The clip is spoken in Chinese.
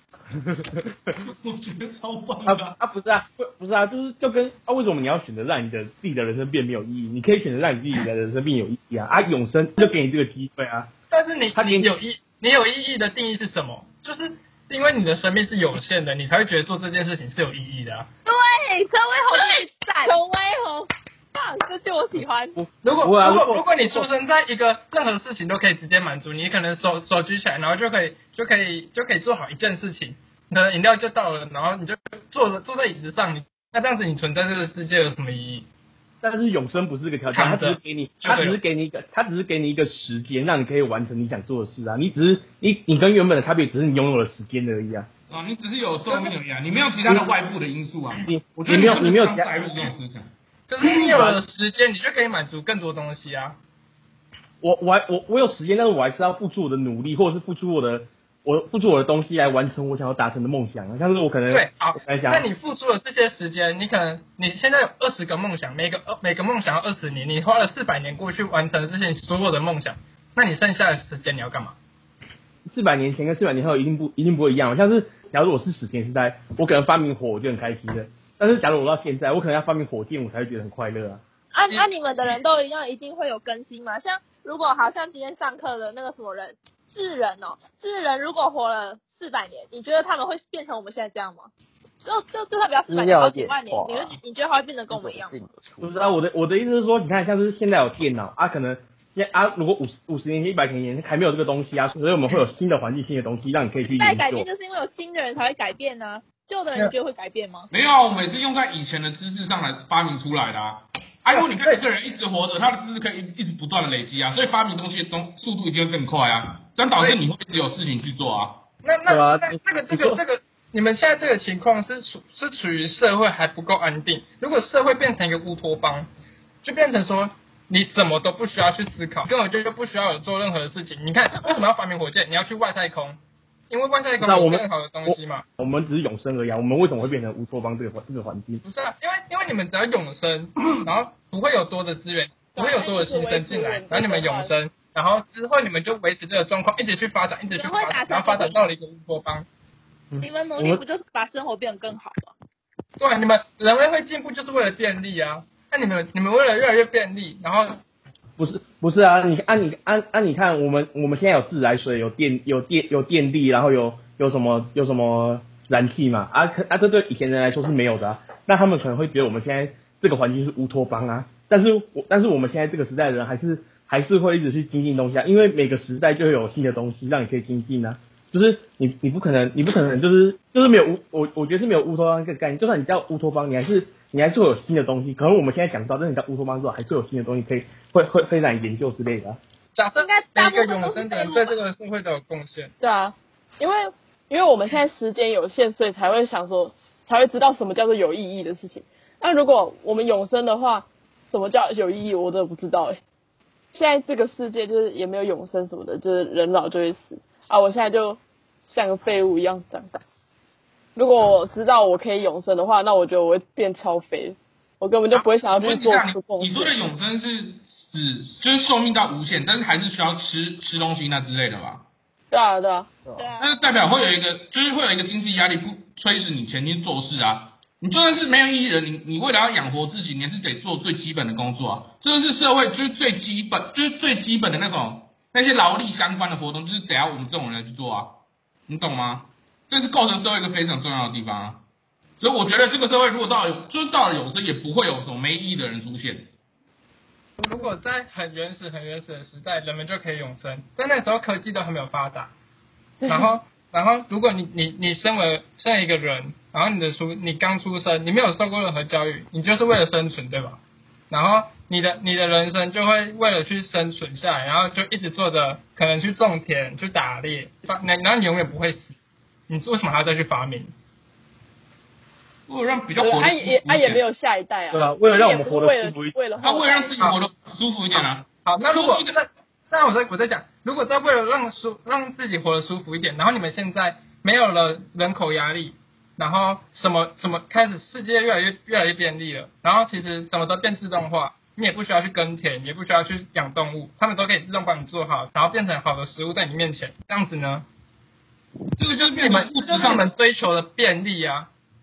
我觉得超棒的啊。啊啊不是啊，不不是啊，就是就跟啊为什么你要选择让你的自己的人生变没有意义？你可以选择让你自己的人生变有意义啊！啊，永生就给你这个机会啊！但是你他连你有意你有意义的定义是什么？就是因为你的生命是有限的，你才会觉得做这件事情是有意义的啊。对，陈威 宏最赞，陈威宏，棒，这就我喜欢。如果不会啊如如果果如果你出生在一个任何事情都可以直接满足你，可能手手举起来，然后就可以就可以就可以做好一件事情，你的饮料就到了，然后你就坐着坐在椅子上，你那这样子你存在这个世界有什么意义？但是永生不是一个条件，他躺只着是给你，就会他有只是给你一个，他只是给你一个时间，让你可以完成你想做的事啊！你只是你你跟原本的差别，只是你拥有了时间而已啊！啊，你只是有寿命而已啊，你没有其他的外部的因素啊。你我觉得你没有根本你没有不其他能带入这种思想。可是你有了时间，你就可以满足更多东西啊。我我还我我有时间，但是我还是要付出我的努力，或者是付出我的我付出我的东西来完成我想要达成的梦想啊！像是我可能对，好我可能，想那你付出了这些时间，你可能你现在有二十个梦想，每个呃每个梦想要二十年，你花了四百年过去完成这些所有的梦想，那你剩下的时间你要干嘛？四百年前跟四百年后一定不一定不会一样。像是假如我是史前时代，我可能发明火我就很开心了。但是假如我到现在，我可能要发明火箭，我才会觉得很快乐啊。按按你们的人都一样，一定会有更新嘛？像如果好像今天上课的那个什么人，智人哦，智人如果活了四百年，你觉得他们会变成我们现在这样吗？就就就算不要四资百年，料好几演万年化，你会你觉得他会变得跟我们一样吗？进不出不知道我的我的意思是说，你看像是现在有电脑啊，可能现在啊，如果五十五十年前、一百年前还没有这个东西啊，所以我们会有新的环境、新的东西，让你可以去代研改变究。就是因为有新的人才会改变呢、旧的人你觉得会改变吗？没有啊，我们也是用在以前的知识上来发明出来的啊。啊，如果你看一个人一直活着，他的知识可以一一直不断的累积啊，所以发明东西的东速度一定会更快啊，这样导致你会一直有事情去做啊。那那对啊那你这个你这说个这个，你们现在这个情况是处是处于社会还不够安定。如果社会变成一个乌托邦，就变成说你什么都不需要去思考，根本就不需要有做任何事情。你看为什么要发明火箭？你要去外太空，因为外太空那我有们更好的东西嘛。我们只是永生而已啊，我们为什么会变成乌托邦这个环这个环境？不是啊，因为因为你们只要永生，然后不会有多的资源，不会有多的新生进来，然后你们永生，然后之后你们就维持这个状况，一直去发展，一直去发展，然后发展到了一个乌托邦。你们努我力们不就是把生活变得更好吗？对，你们人类会进步就是为了便利啊。那你们你们为了越来越便利，然后不是不是啊，你按、你按按、你看，我们我们现在有自来水，有电有电有电力，然后有有什么有什么燃气嘛啊可啊，这对以前人来说是没有的、啊，那他们可能会觉得我们现在这个环境是乌托邦啊，但是我但是我们现在这个时代的人还是还是会一直去精进东西啊，因为每个时代就会有新的东西让你可以精进啊。就是你，你不可能，你不可能，就是就是没有乌，我我觉得是没有乌托邦这个概念。就算你叫乌托邦，你还是你还是会有新的东西。可能我们现在讲不到，但是你叫乌托邦之后，还是有新的东西可以会会会让你研究之类的啊、假设应该大每部个分都是永生的人对废物吧这个社会都有贡献。对啊，因为因为我们现在时间有限，所以才会想说，才会知道什么叫做有意义的事情。那如果我们永生的话，什么叫有意义，我真的不知道哎、现在这个世界就是也没有永生什么的，就是人老就会死啊。我现在就像个废物一样长大。如果我知道我可以永生的话，那我觉得我会变超肥，我根本就不会想要去问一做下出你，贡你说的献。永生是指就是寿命到无限，但是还是需要吃吃东西那之类的吧？对啊，对啊，对啊，那代表会有一个就是会有一个经济压力，不催使你前进做事啊。你就算是没有意义的，你你为了要养活自己，你也是得做最基本的工作啊。这是社会就是最基本就是最基本的那种那些劳力相关的活动，就是得要我们这种人来去做啊。你懂吗？这是构成社会一个非常重要的地方啊。所以我觉得这个社会如果到了就是到了永生，也不会有什么没意义的人出现。如果在很原始、很原始的时代，人们就可以永生，在那时候科技都还没有发达。然后，然后，如果你你你身为身为一个人，然后你的出你刚出生，你没有受过任何教育，你就是为了生存，对吧？然后你的你的人生就会为了去生存下来，然后就一直做着，可能去种田、去打猎，发那然后你永远不会死。你为什么还要再去发明？为了让比较对活啊得也舒服啊一也没点，有下一代啊。对啊为了让我们活得也舒不服是一啊为了为了他为了让自己好活得舒服一点啊。好，那如果舒服一点那那我再我再讲，如果再为了让舒让自己活得舒服一点，然后你们现在没有了人口压力，然后什么什么开始世界越来越越来越便利了，然后其实什么都变自动化，你也不需要去耕田，也不需要去养动物，他们都可以自动帮你做好，然后变成好的食物在你面前，这样子呢，这个就是你变们嗯成物这质就是上你的，们追求的便利啊，